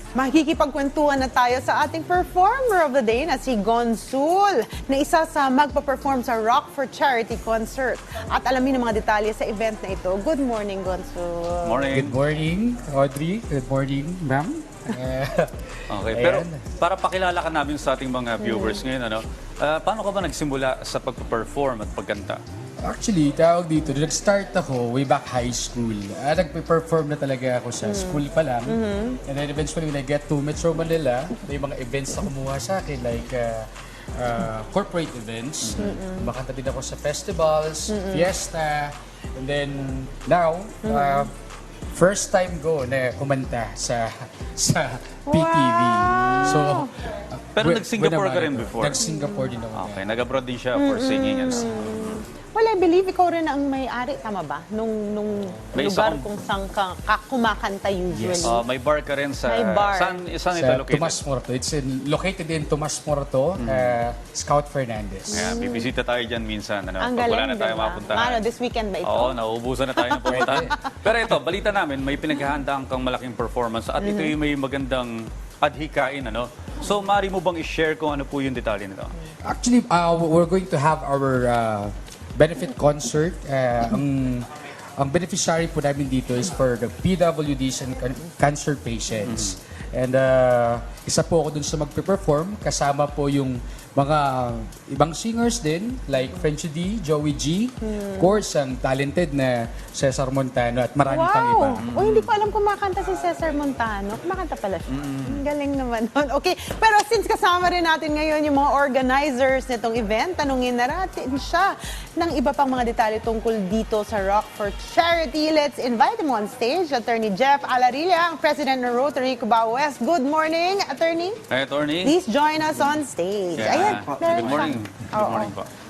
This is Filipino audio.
Makikipagkwentuhan na tayo sa ating performer of the day na si Gonsul, na isa sa magpa-perform sa Rock for Charity concert. At alamin ang mga detalye sa event na ito. Good morning, Gonsul. Morning. Good morning, Audrey. Good morning, ma'am. Okay, pero para pakilala ka namin sa ating mga viewers ngayon, ano, ah, paano ka ba nagsimula sa pag-perform at pagkanta? Actually, tawag dito, nag-start ako way back high school. Uh, Nag-perform na talaga ako sa school pa lang. And then eventually, when I get to Metro Manila, may mga events na kumuha sa akin, like uh, uh, corporate events. Makanta din ako sa festivals, fiesta. And then now, uh, first time ko na kumanta sa sa PTV. So, uh, Pero wi- nag-Singapore ka rin before? Nag-Singapore din ako. Okay, nag-abroad din siya for singing. Ano. Well, I believe ikaw rin ang may-ari, tama ba? Nung, nung May isa lugar kang- kung saan ka, ka kumakanta usually. Ah, may bar ka rin sa... May bar. Saan, saan ito sa located? Tomas Morto. It's in, located in Tomas Morto, uh, Scout Fernandez. Ayan, bibisita tayo dyan minsan. Ano, ang pag wala galing, na tayo diba? mapuntahan. Ano, this weekend ba ito? Oo, nauubusan na tayo ng pumuntahan. Pero ito, balita namin, may pinaghahandaan kang malaking performance at ito yung may magandang adhikain. Ano? So, mari mo bang i-share kung ano po yung detalye nito? Actually, uh, we're going to have our uh, benefit concert. Uh, ang, ang beneficiary po namin dito is for the PWDs and can- cancer patients. And uh, isa po ako dun sa magpe-perform. Kasama po yung mga ibang singers din, like Frenchie D, Joey G, of course, ang talented na Cesar Montano at marami pang iba. Wow! O, hindi ko alam kung makanta si Cesar Montano. Kumakanta pala siya. Ang galing naman nun. Okay, pero since kasama rin natin ngayon yung mga organizers nitong event, tanungin na natin siya ng iba pang mga detalye tungkol dito sa Rock for Charity. Let's invite him on stage, Attorney Jeff Alarilla, ang President ng Rotary Cubao West. Good morning, Attorney. Hey, attorney? Please join us on stage. Yeah. Ayan, meron Good morning. Good Oo. morning po.